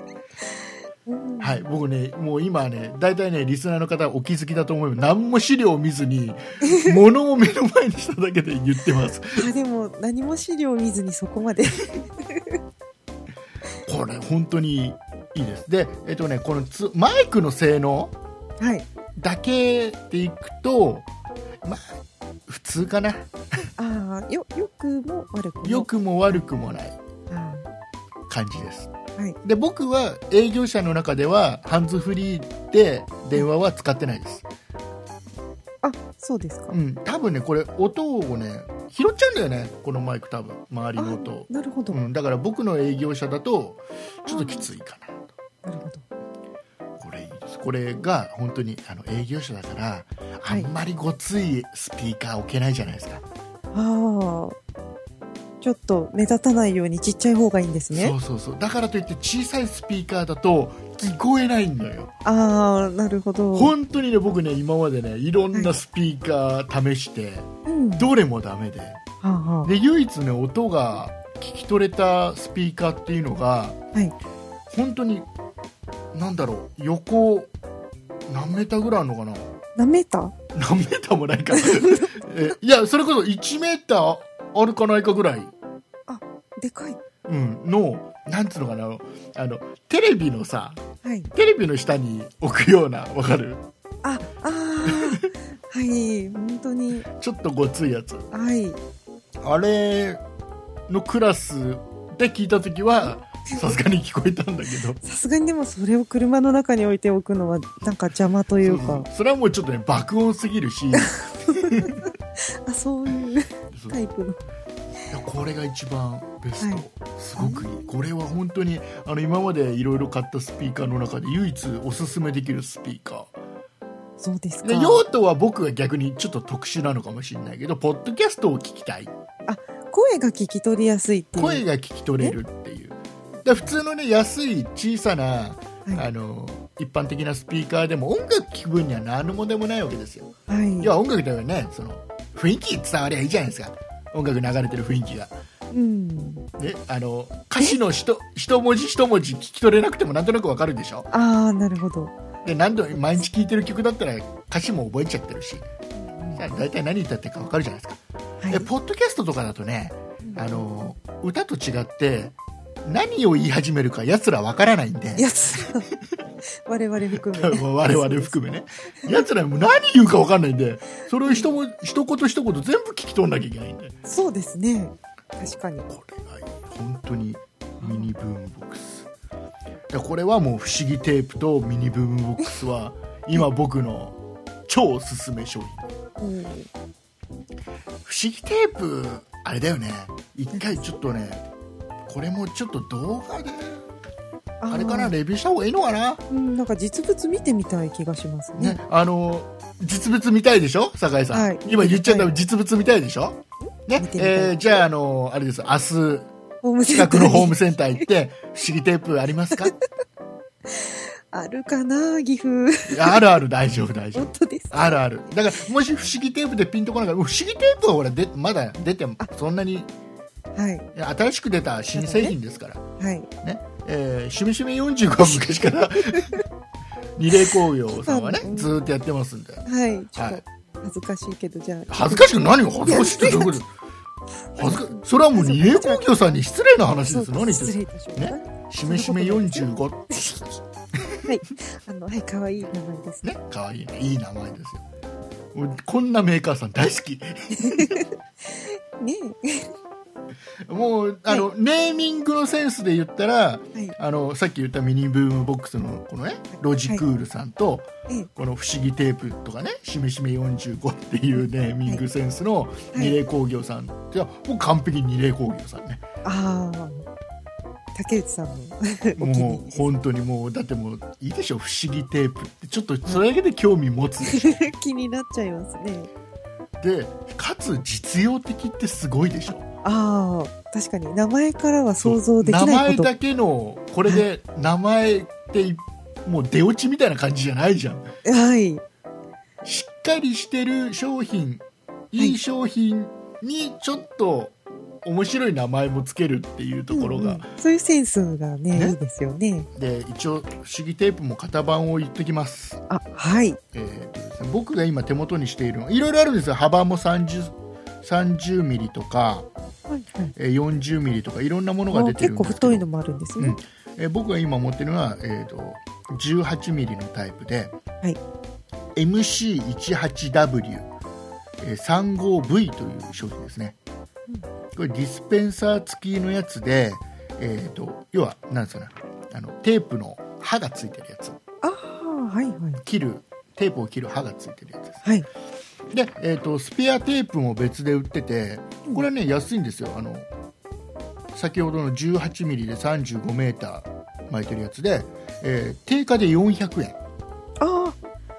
うんはい、僕ね、もう今ね、大体ね、リスナーの方お気づきだと思うよ何も資料を見ずに、物を目の前にしただけで言ってます。あでも何も資料見ずにそこまで。これ、本当にいいです。で、えっとね、このつマイクの性能はい。だけでいくと、まあ、普通かな。ああよよくも悪くも。良くも悪くもないあ感じです。はいで、僕は営業者の中では、ハンズフリーで電話は使ってないです。ー。あそうですかう。ん、多分ね、これ、音をね、拾っちゃうんだよね、このマイク、多分周りの音を。なるほど。うん、だから僕の営業者だとちょっときついかなるほど。なこれいいですこれが本当にあの営業者だからあはいんまりごついスピーカー置けないじゃないですか、ああ。ちょっと目立たないようにちっちゃい方がいいんですそね。うそうそうだからといって小さいスピーカーだと聞こえないのよああ、なるほど。本当にね僕ね今までねいろんなスピーカー試してうん。はどれもダメであ、はで唯一ね音が聞き取れたスピーカーっていうのがあ、はい。本当になんだろう横何メーターぐらいあるのかな何メーター何メーターもない かえいやそれこそ1メーターあるかないかぐらい、でかい。うん、のなんつうのかなあのテレビのさはい。テレビの下に置くようなわかるあ、あ あ。はい。本当に。ちょっとごついやつはい。あれのクラスで聞いた時はさすがに聞こえたんだけどさすがにでもそれを車の中に置いておくのはなんか邪魔というそかう。そうそれはもうちょっとね爆音すぎるしあ、そういうそうタイプの。いやこれが一番ベスト、はいすごくいいこれは本当にあの今までいろいろ買ったスピーカーの中で唯一おすすめできるスピーカそうですーでか。用途は僕は逆にちょっと特殊なのかもしれないけどポッドキャストを聞きたい声が聞き取りやすいっていう。声が聞き取れるっていうで普通のね安い小さな、はあの一般的なスピーカーでも音楽聞く分には何もでもないわけですよい。はい。要は音楽だよねその雰囲気伝わりゃいいじゃないですか音楽流れてる雰囲気がうん。ね、あの歌詞のひと一文字一文字聞き取れなくてもなんとなくわかるでしょああ、なるほど。で何度毎日聴いてる曲だったら歌詞も覚えちゃってるしうんは大体何言ったってかわかるじゃないですか、でい。ポッドキャストとかだとねあの歌と違って何を言い始めるかやつらわからないんでいやつら、我々含 め。我々含めねやつらも何言うかわかんないんでそれを一文一言一言全部聞き取んなきゃいけないんでそうですね。確かに。これがいい本当にミニブームボックスだからこれはもう不思議テープとミニブームボックスは今僕の超おすすめ商品うん不思議テープあれだよね一回ちょっとねこれもちょっと動画でーあれかなレビューした方がいいのかな、うん、なんか実物見てみたい気がしますね。ね、あの実物見たいでしょ酒井さん、はい今言っちゃった実物見たいでしょね見てみたいえーじゃああのあれです 明日ホームセン近ターくのホームにセンター行って不思議テープありますかあるかな、岐阜。あるある大丈夫大丈夫本当です。あるあるだからもし不思議テープでピンとこなかった不思議テープはほらでまだ出てもそんなにはい、新しく出た新製品ですからはい。ねえーしめしめ45は昔から 二礼工業さんはねうんずーっとやってますんではい。ちょっはいと恥ずかしいけど、じゃあ。恥ずかしく何が恥ずかしいってどういうこと恥ずかそれはもう二礼工業さんに失礼な話ですそ何う言ってん失す礼いたしました。しめしめ45はい。あの、はい、可愛い名前ですね。ねかわいいねいい名前ですよ俺こんなメーカーさん大好きねもうあの、ネーミングのセンスで言ったらえ。はい。あのさっき言ったミニブームボックスのこのねロジクールさんと、ええ。この「不思議テープ」とかね「しめしめ45」っていうネーミングセンスのい二礼工業さんいやもう完璧に二礼工業さんねああ。竹内さんのお気もに入うり本当にもうだってもういいでしょ「不思議テープ」ってちょっとそれだけで興味持つでしょ、です。 気になっちゃいますね。 でかつ実用的ってすごいでしょああ、確かに名前からは想像でき名ない前こと。だけのこれで名前っていもう出落ちみたいな感じじゃないじゃんはい。しっかりしてる商品いい商品にちょっと面白い名前もつけるっていうところが、うんうんそういうセンスがねねいいですよねで一応主義テープも型番を言ってきます,、あはいえーとですね僕が今手元にしているのいろいろあるんですよ幅も30 30ミリとか、えー40ミリとかいろんなものがあ出て結るん構ですけど太いのもあるんですね、えー僕が今持ってるのは、えー、と18ミリのタイプで、はい MC18W35V、えー 35V という商品ですね、うんこれディスペンサー付きのやつで、えー、と要はなんですかねあのテープの刃がついてるやつああはいはい切るテープを切る刃がついてるやつですはいで、えー、とスペアテープも別で売っててこれはね安いんですよあの先ほどの 18mm で 35m 巻いてるやつで、えー定価で400円ああ